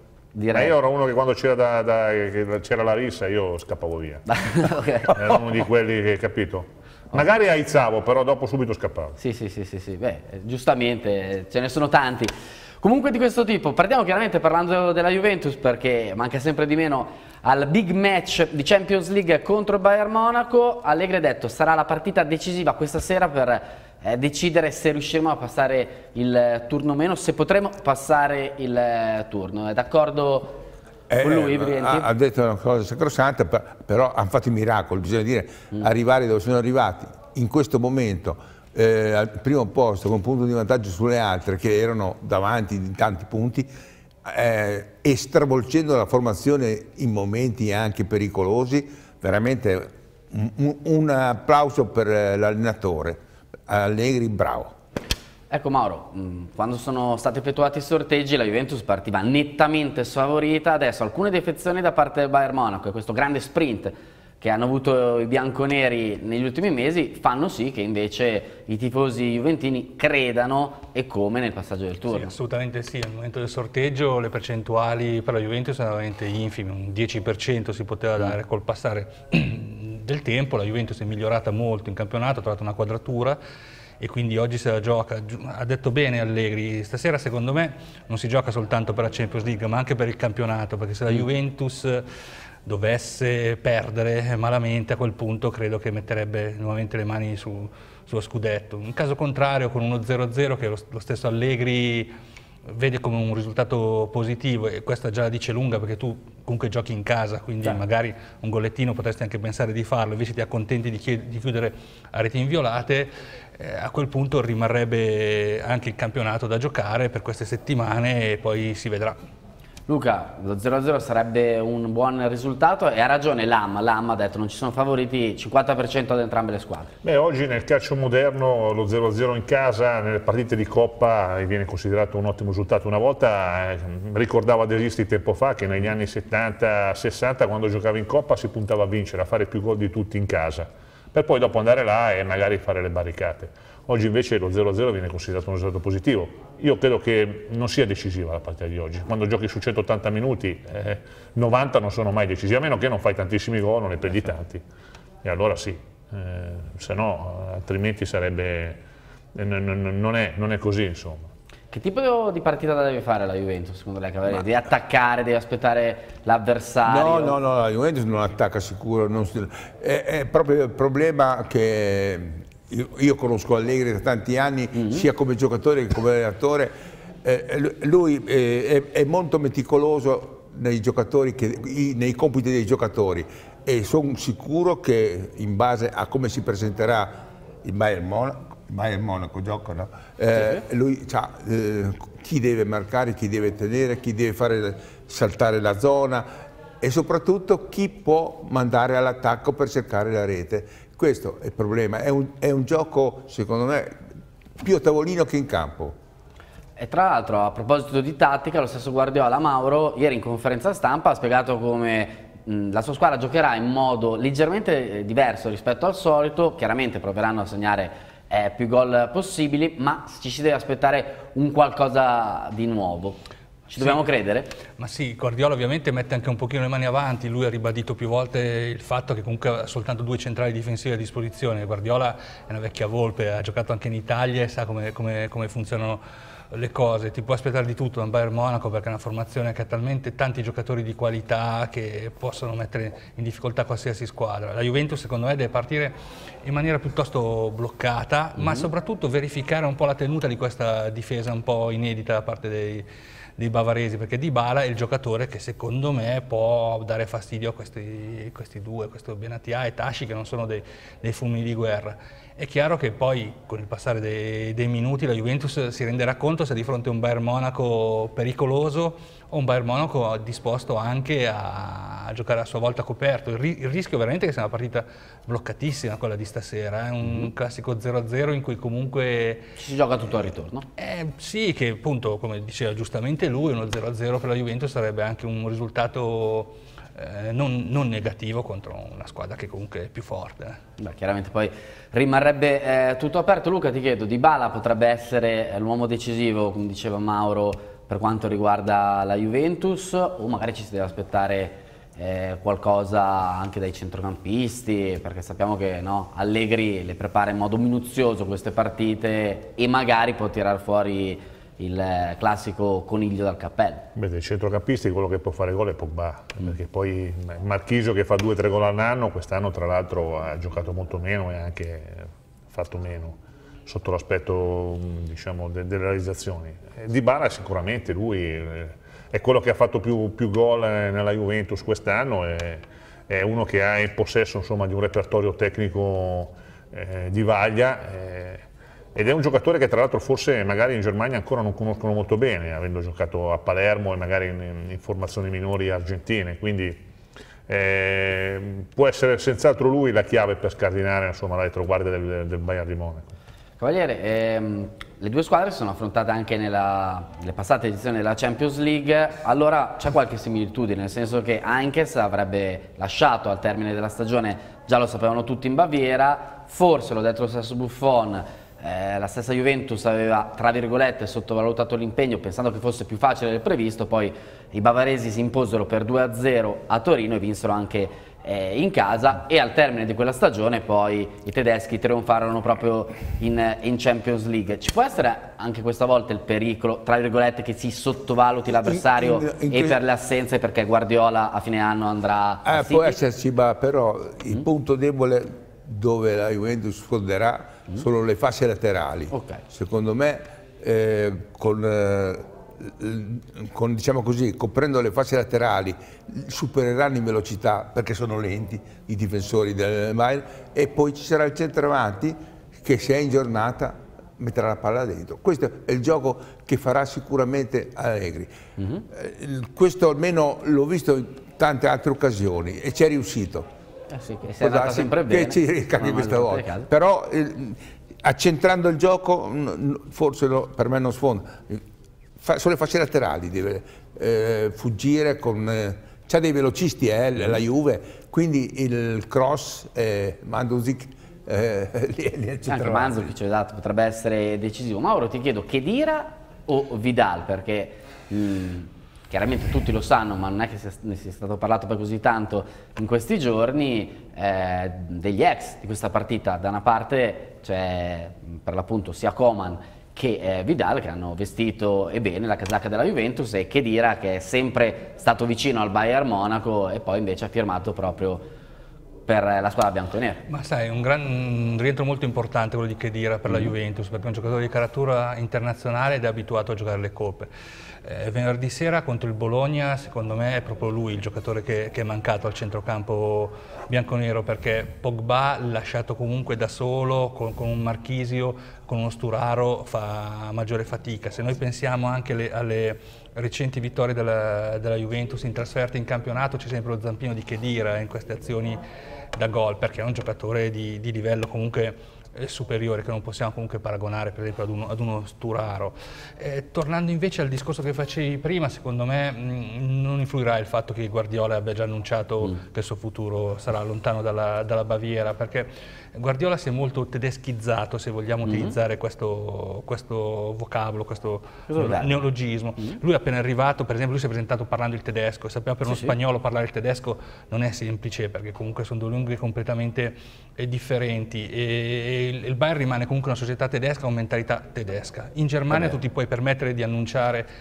Direi. Ma io ero uno che quando c'era, da, da, c'era la rissa io scappavo via. okay. Era uno di quelli che, capito? Magari aizzavo, però dopo subito scappavo. Sì, sì, sì, sì, sì. Beh, giustamente ce ne sono tanti. Comunque di questo tipo, partiamo chiaramente parlando della Juventus perché manca sempre di meno al big match di Champions League contro Bayern Monaco. Allegri ha detto sarà la partita decisiva questa sera per eh, decidere se riusciremo a passare il turno o meno, se potremo passare il turno. È d'accordo eh, con lui, eh, ha, ha, detto una cosa sacrosanta, però hanno fatto i miracoli, bisogna dire, mm. arrivare dove sono arrivati in questo momento. Eh, al primo posto con un punto di vantaggio sulle altre che erano davanti in tanti punti eh, e stravolgendo la formazione in momenti anche pericolosi, veramente un, un applauso per l'allenatore, Allegri bravo. Ecco Mauro, mm, quando sono stati effettuati i sorteggi la Juventus partiva nettamente sfavorita, adesso alcune defezioni da parte del Bayern Monaco e questo grande sprint che hanno avuto i bianconeri negli ultimi mesi fanno sì che invece i tifosi juventini credano e come nel passaggio del turno. Sì, assolutamente sì, al momento del sorteggio le percentuali per la Juventus erano veramente infime, un 10% si poteva dare col passare del tempo, la Juventus è migliorata molto in campionato, ha trovato una quadratura e quindi oggi se la gioca. Ha detto bene Allegri, stasera secondo me non si gioca soltanto per la Champions League ma anche per il campionato, perché se la mm. Juventus dovesse perdere malamente a quel punto credo che metterebbe nuovamente le mani su, sullo scudetto. In caso contrario con uno 0-0 che lo, lo stesso Allegri vede come un risultato positivo e questa già la dice lunga perché tu comunque giochi in casa, quindi sì. magari un gollettino potresti anche pensare di farlo, invece ti accontenti di, di chiudere a reti inviolate, eh, a quel punto rimarrebbe anche il campionato da giocare per queste settimane e poi si vedrà. Luca, lo 0-0 sarebbe un buon risultato e ha ragione Lam, Lam ha detto non ci sono favoriti 50% ad entrambe le squadre. Beh, oggi nel calcio moderno lo 0-0 in casa, nelle partite di Coppa viene considerato un ottimo risultato. Una volta eh, ricordavo De Esisti tempo fa che negli anni 70-60 quando giocava in Coppa si puntava a vincere, a fare più gol di tutti in casa per poi dopo andare là e magari fare le barricate. Oggi invece lo 0-0 viene considerato un risultato positivo. Io credo che non sia decisiva la partita di oggi. Quando giochi su 180 minuti, eh, 90 non sono mai decisivi, a meno che non fai tantissimi gol, non ne prendi tanti. E allora sì, eh, se no altrimenti sarebbe... Eh, non, è, non è così insomma. Che tipo di partita deve fare la Juventus secondo lei Cavalieri? Deve attaccare, deve aspettare l'avversario? No, no, no, la Juventus non attacca sicuro, non è, è, proprio il problema che io, io conosco Allegri da tanti anni, mm -hmm. sia come giocatore che come allenatore, eh, lui eh, è, è, molto meticoloso nei, che, nei compiti dei giocatori e sono sicuro che in base a come si presenterà il Bayern Monaco, Bayern Monaco giocano, eh, sì. lui sa eh, chi deve marcare, chi deve tenere, chi deve fare saltare la zona e soprattutto chi può mandare all'attacco per cercare la rete. Questo è il problema, è un, è un gioco secondo me più a tavolino che in campo. E tra l'altro a proposito di tattica, lo stesso Guardiola Mauro ieri in conferenza stampa ha spiegato come la sua squadra giocherà in modo leggermente eh, diverso rispetto al solito, chiaramente proveranno a segnare eh, più gol possibili, ma ci si deve aspettare un qualcosa di nuovo. Ci dobbiamo sì, credere? Ma sì, Guardiola ovviamente mette anche un pochino le mani avanti, lui ha ribadito più volte il fatto che comunque ha soltanto due centrali difensive a disposizione, Guardiola è una vecchia volpe, ha giocato anche in Italia e sa come, come, come funzionano le cose, ti puoi aspettare di tutto da Bayern Monaco perché è una formazione che ha talmente tanti giocatori di qualità che possono mettere in difficoltà qualsiasi squadra. La Juventus secondo me deve partire in maniera piuttosto bloccata, mm -hmm. ma mhm. soprattutto verificare un po' la tenuta di questa difesa un po' inedita da parte dei, dei bavaresi, perché Dybala è il giocatore che secondo me può dare fastidio a questi, questi due, questo Benatia e Tashi che non sono dei, dei fulmini di guerra. È chiaro che poi con il passare dei, dei, minuti la Juventus si renderà conto se è di fronte a un Bayern Monaco pericoloso o un Bayern Monaco disposto anche a giocare a sua volta coperto. Il, il, rischio veramente è che sia una partita bloccatissima quella di stasera, è un mm classico 0-0 in cui comunque... Ci si gioca tutto al ritorno? Eh, sì, che appunto come diceva giustamente lui, uno 0-0 per la Juventus sarebbe anche un risultato eh, non, non, negativo contro una squadra che comunque è più forte. Beh, chiaramente poi rimarrebbe eh, tutto aperto. Luca ti chiedo, Di Bala potrebbe essere eh, l'uomo decisivo, come diceva Mauro, per quanto riguarda la Juventus o magari ci si deve aspettare eh, qualcosa anche dai centrocampisti perché sappiamo che no, Allegri le prepara in modo minuzioso queste partite e magari può tirare fuori il classico coniglio dal cappello. Beh, dei centrocampisti quello che può fare gol è Pogba, mm. perché poi Marchisio che fa due o tre gol all'anno, quest'anno tra l'altro ha giocato molto meno e anche fatto meno sotto l'aspetto diciamo, de delle realizzazioni. Di Bara sicuramente lui eh, è quello che ha fatto più, più gol eh, nella Juventus quest'anno, è, è, uno che ha in possesso insomma, di un repertorio tecnico eh, di vaglia. Eh, ed è un giocatore che tra l'altro forse magari in Germania ancora non conoscono molto bene, avendo giocato a Palermo e magari in, in formazioni minori argentine, quindi eh, può essere senz'altro lui la chiave per scardinare insomma, la retroguardia del, del Bayern di Monaco. Cavaliere, ehm, le due squadre sono affrontate anche nella, nelle passate edizioni della Champions League, allora c'è qualche similitudine, nel senso che Heinkes avrebbe lasciato al termine della stagione, già lo sapevano tutti in Baviera, forse l'ho detto lo stesso Buffon, eh, la stessa Juventus aveva, tra virgolette, sottovalutato l'impegno pensando che fosse più facile del previsto, poi i bavaresi si imposero per 2-0 a Torino e vinsero anche eh, in casa e al termine di quella stagione poi i tedeschi trionfarono proprio in, in, Champions League. Ci può essere anche questa volta il pericolo, tra virgolette, che si sottovaluti l'avversario e per le assenze perché Guardiola a fine anno andrà a eh, Può esserci, ma però il mm. punto debole dove la Juventus sfonderà mm. sono le fasce laterali. Okay. Secondo me eh, con, eh, con, diciamo così, coprendo le fasce laterali supereranno in velocità perché sono lenti i difensori del Bayern e poi ci sarà il centravanti che se è in giornata metterà la palla dentro. Questo è il gioco che farà sicuramente Allegri. Mm -hmm. questo almeno l'ho visto in tante altre occasioni e ci è riuscito. Eh sì, che sia andata sempre bene. Che ci riesca anche questa volta. Però eh, accentrando il gioco forse no, per me non sfonda. Fa, sulle fasce laterali deve eh, fuggire con... Eh, c'ha dei velocisti, eh, la Juve, quindi il cross, eh, Manduzic eh, lì, lì Anche Manzukic esatto, potrebbe essere decisivo. Mauro ti chiedo Chedira o Vidal perché mh, mm, chiaramente tutti lo sanno ma non è che ne sia stato parlato per così tanto in questi giorni eh, degli ex di questa partita. Da una parte c'è per l'appunto sia Coman che eh, Vidal che hanno vestito e bene la casacca della Juventus e Chedira che è sempre stato vicino al Bayern Monaco e poi invece ha firmato proprio per la squadra bianconera. Ma sai, un, gran, un rientro molto importante quello di Chedira per mm -hmm. la. Juventus, perché è un giocatore di caratura internazionale ed è abituato a giocare le coppe. Eh, venerdì sera contro il Bologna, secondo me è proprio lui il giocatore che, che è mancato al centrocampo bianconero, perché Pogba lasciato comunque da solo, con, con un Marchisio, con uno Sturaro, fa maggiore fatica. Se noi pensiamo anche le, alle recenti vittorie della, della Juventus in trasferta in campionato, c'è sempre lo zampino di Chedira in queste azioni da gol perché è un giocatore di, di livello comunque superiore che non possiamo comunque paragonare per esempio ad uno, ad uno Sturaro. Eh, tornando invece al discorso che facevi prima, secondo me mh, mm, non influirà il fatto che Guardiola abbia già annunciato mm. che il suo futuro sarà lontano dalla, dalla Baviera perché Guardiola si è molto tedeschizzato, se vogliamo mm utilizzare questo, questo, vocabolo, questo neologismo. Mm. Lui è appena arrivato, per esempio, lui si è presentato parlando il tedesco, sappiamo per uno sì, spagnolo parlare il tedesco non è semplice perché comunque sono due lingue completamente eh, differenti e, e il Bayern rimane comunque una società tedesca con mentalità tedesca. In Germania tu ti puoi permettere di annunciare